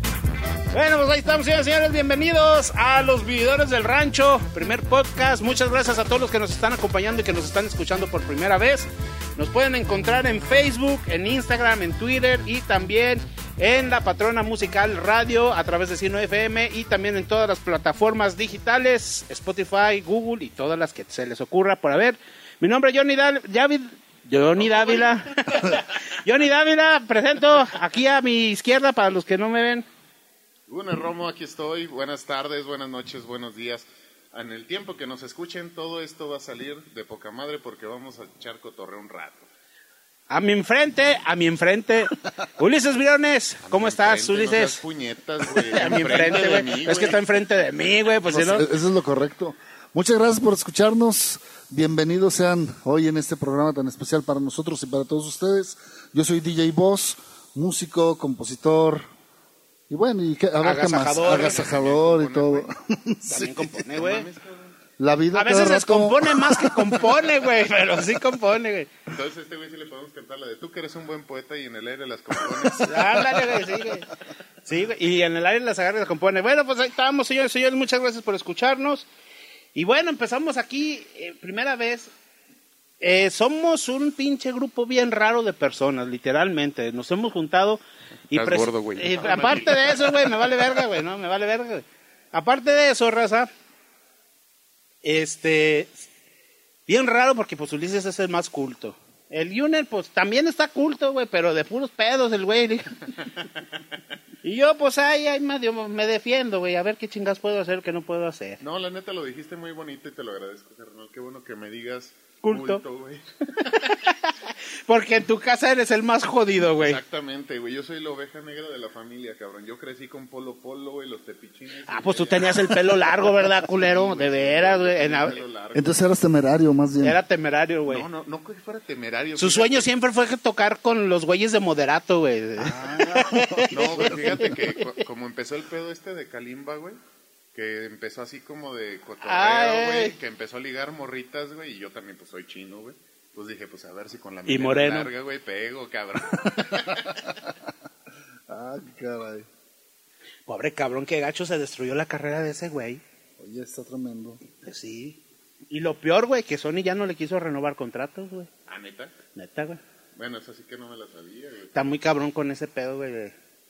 Bueno, pues ahí estamos, señores y señores. Bienvenidos a Los Vividores del Rancho, primer podcast. Muchas gracias a todos los que nos están acompañando y que nos están escuchando por primera vez. Nos pueden encontrar en Facebook, en Instagram, en Twitter y también en la Patrona Musical Radio a través de Sino FM y también en todas las plataformas digitales, Spotify, Google y todas las que se les ocurra por haber. Mi nombre es Johnny David. Johnny Dávila. Johnny Dávila, presento aquí a mi izquierda para los que no me ven. Bueno, Romo, aquí estoy. Buenas tardes, buenas noches, buenos días. En el tiempo que nos escuchen, todo esto va a salir de poca madre porque vamos a echar cotorreo un rato. A mi enfrente, a mi enfrente, Ulises Briones. ¿Cómo estás, no Ulises? seas puñetas, güey. a mi enfrente, güey. Es que está enfrente de mí, güey. Pues Pues, no. Eso es lo correcto. Muchas gracias por escucharnos. Bienvenidos sean hoy en este programa tan especial para nosotros y para todos ustedes. Yo soy DJ Boss, músico, compositor y bueno, y qué- a ver qué más. Agasajador. Agasajador y todo. También compone, güey. La vida A veces descompone más que compone, güey. Pero sí compone, güey. Entonces, este güey sí le podemos cantar la de tú que eres un buen poeta y en el aire las compones. Ándale, güey, sí, güey. Sí, güey. Y en el aire las agarra y las compone. Bueno, pues ahí estamos, señores y señores. Muchas gracias por escucharnos. Y bueno, empezamos aquí, eh, primera vez. Eh, somos un pinche grupo bien raro de personas, literalmente. Nos hemos juntado. Y Estás pres- gordo, güey. y aparte de eso, güey, me vale verga, güey, ¿no? Me vale verga, güey. Aparte de eso, raza. Este. Bien raro porque, pues, Ulises es el más culto. El Yuner, pues, también está culto, güey, pero de puros pedos el güey. y yo, pues, ahí, ahí medio me defiendo, güey, a ver qué chingas puedo hacer, qué no puedo hacer. No, la neta lo dijiste muy bonito y te lo agradezco, carnal. Qué bueno que me digas Culto. güey. Porque en tu casa eres el más jodido, güey. Exactamente, güey. Yo soy la oveja negra de la familia, cabrón. Yo crecí con Polo Polo, güey, los tepichines. Ah, pues tú tenías el pelo largo, ¿verdad, culero? De veras, güey. En la- Pelo largo. Entonces eras temerario, más bien. Era temerario, güey. No, no, no que fuera temerario. Su fíjate. sueño siempre fue tocar con los güeyes de moderato, güey. Ah, no, güey, fíjate que co- como empezó el pedo este de Kalimba, güey, que empezó así como de cotorreo, Ay. güey, que empezó a ligar morritas, güey, y yo también pues soy chino, güey. Pues dije, pues a ver si con la Y moreno. larga, güey, pego, cabrón. Ah, caray. Pobre cabrón, qué gacho se destruyó la carrera de ese güey. Oye, está tremendo. Pues sí. Y lo peor, güey, que Sony ya no le quiso renovar contratos, güey. ¿Ah, neta? Neta, güey. Bueno, eso sí que no me la sabía, güey. Está muy cabrón con ese pedo, güey.